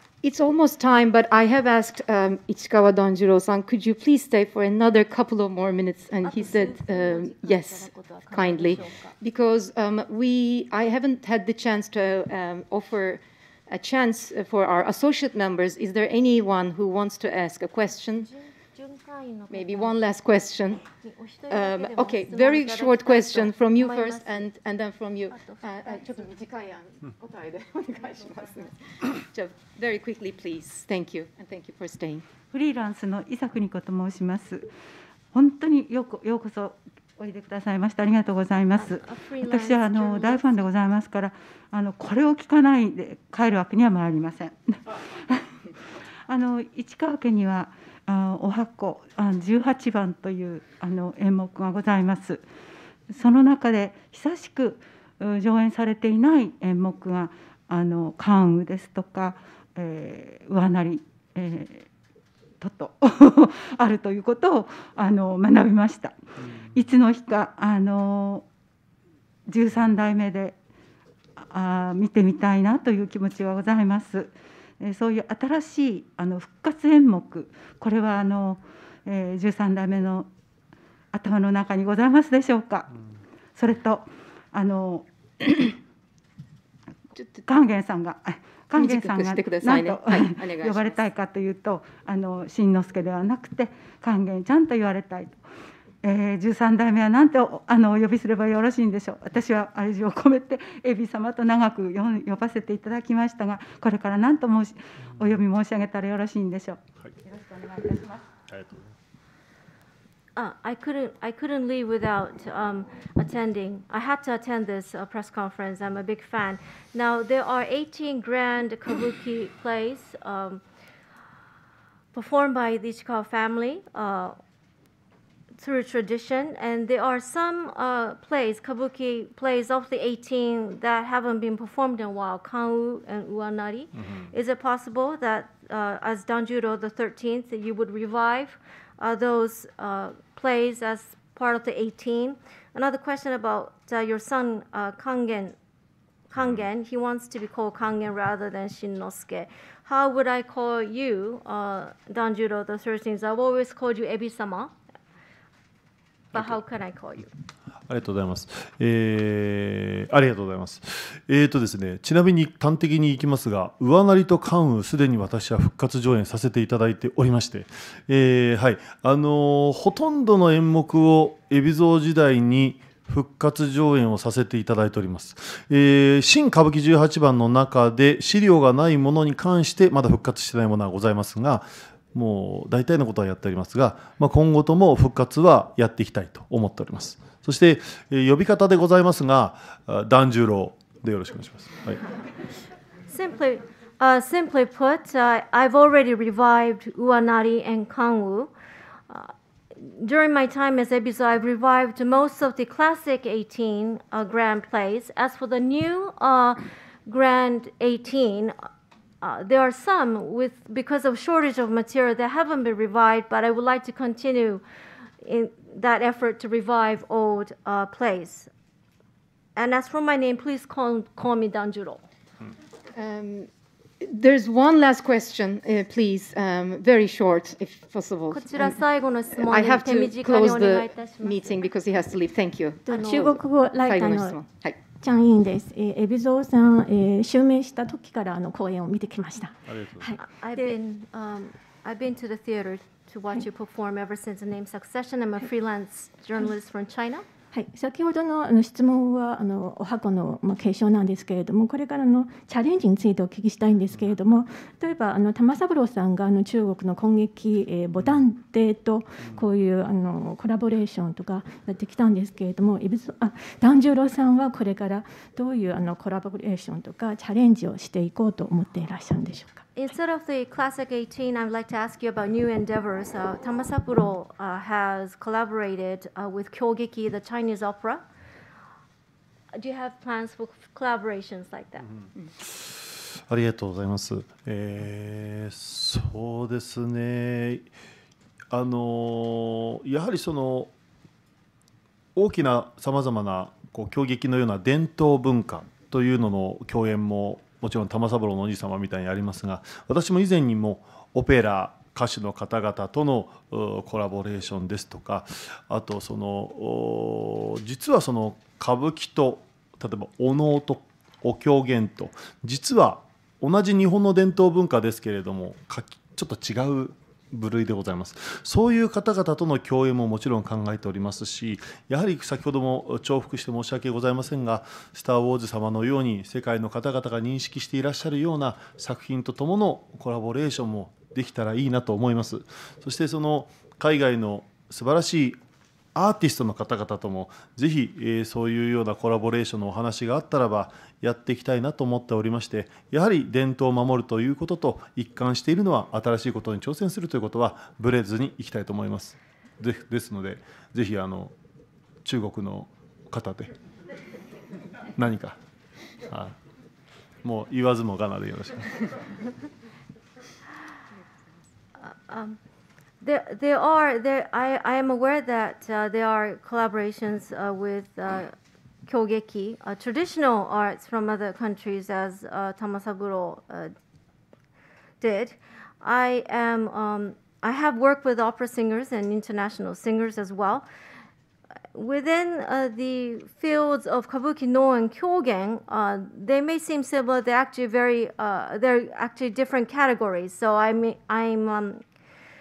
it's almost time, but I have asked um, Ichikawa Danjiro-san, could you please stay for another couple of more minutes? And he said um, yes, kindly, because um, we I haven't had the chance to um, offer a chance for our associate members. Is there anyone who wants to ask a question? Maybe one last question. Um, okay, very short question from you first, and, and then from you. Uh, uh, ちょっと短い答えでお願いしますね。じゃあ very quickly, please. Thank you, and thank you for staying. フリーランスの伊佐邦子と申します。本当によくようこそおいでくださいましてありがとうございます。私はあの大ファンでございますから、あのこれを聞かないで帰るわけには参りません。あの市川家にはあお箱あ18番というあの演目がございます。その中で久しくう上演されていない演目があの関羽ですとか、えー、上成、えー、とと あるということをあの学びました。いつの日かあの13代目であ見てみたいなという気持ちはございます。えーそういう新しいあの復活演目。これはあの、えー、13代目の頭の中にございますでしょうか。それとあのちょっと。勸玄さんがあ勸玄さんが短くしてくださいね。なんと、はい 呼ばれたいかというとあの新之助ではなくて勸玄ちゃんと言われたいと。えー、13代目は何ておあのお呼びすればよろしいんでしょう私は愛情を込めてエビ様と長く呼ん呼ばせていただきましたがこれから何と申しお呼び申し上げたらよろしいんでしょう、はいよろしくお願いいたしますありがとうございます Uh, I couldn't I couldn't leave without um, attending. I had to attend this uh, press conference. I'm a big fan. Now there are 18 grand kabuki plays um, performed by the Ichikawa family uh, through tradition, and there are some uh, plays, kabuki plays of the 18 that haven't been performed in a while, Kanu and Uanari. Is it possible that uh, as Danjuro the 13th, you would revive uh, those uh, plays as part of the 18? Another question about uh, your son, uh, Kangen. Kangen, he wants to be called Kangen rather than Shinnosuke. How would I call you, uh, Danjuro the 13th? I've always called you Ebi-sama. But how can I call you? ありがとうございます。えーありがとうございます。えーとですね、ちなみに端的にいきますが、上成と関羽、すでに私は復活上演させていただいておりまして、えーはい、あのーほとんどの演目を海老蔵時代に復活上演をさせていただいております。えー新歌舞伎18番の中で資料がないものに関してまだ復活してないものはございますが、もう大体のことはやっておりますが、まあ、今後とも復活はやっていきたいと思っております。そして、呼び方でございますが、團十郎でよろしくお願いします。はい、Simply, uh, simply put, uh, I've already revived Uanari and Kanwu. Uh, during my time as Ebizo, I've revived most of the classic 18 uh, grand plays. As for the new uh, grand 18, Uh, there are some with because of shortage of material that haven't been revived, but I would like to continue in that effort to revive old uh, plays. And as for my name, please call, call me Danjuro. Hmm. Um, there's one last question, uh, please, um, very short, if possible. Um, I have to close the meeting because he has to leave. Thank you. チャン・インです。えー、海老蔵さん、えー、襲名した時からあの公演を見てきました。ありがとうございますはい。I've で been um, I've been to the theater to watch you perform ever since the name Succession. I'm a freelance journalist from China. はい、先ほどのあの質問はあのお箱のまあ継承なんですけれどもこれからのチャレンジについてお聞きしたいんですけれども例えばあの玉三郎さんがあの中国の攻撃、えーボタンテとこういうあのコラボレーションとかやってきたんですけれどもイブソあ團十郎さんはこれからどういうあのコラボレーションとかチャレンジをしていこうと思っていらっしゃるんでしょうか？Instead of the classic 18, I'd like to ask you about new endeavors. Uh, Tamasapuro uh, has collaborated uh, with Kyogeki, the Chinese opera. Do you have plans for collaborations like that? ありがとうございます。えーそうですね。あのやはりその大きなさまざまなこう狂劇のような伝統文化というのの共演ももちろん玉三郎のおじい様みたいにありますが私も以前にもオペラ歌手の方々とのコラボレーションですとかあとその実はその歌舞伎と例えばお能とお狂言と実は同じ日本の伝統文化ですけれどもちょっと違う部類でございます。そういう方々との共演ももちろん考えておりますしやはり先ほども重複して申し訳ございませんが「スター・ウォーズ」様のように世界の方々が認識していらっしゃるような作品ととものコラボレーションもできたらいいなと思います。そしてその海外の素晴らしいアーティストの方々ともぜひ、えーそういうようなコラボレーションのお話があったらばやっていきたいなと思っておりましてやはり伝統を守るということと一貫しているのは新しいことに挑戦するということはブレずにいきたいと思います。ぜですのでぜひあの中国の方で何かあもう言わずもがなでよろしく。Um, there, there are there. I, I am aware that uh, there are collaborations uh, with uh, kyogeki, uh, traditional arts from other countries, as uh, Tamasaburo uh, did. I am. Um, I have worked with opera singers and international singers as well. Within uh, the fields of kabuki no and kyogen, they may seem similar. They're actually very. They're actually different categories. So I'm. I'm. Um,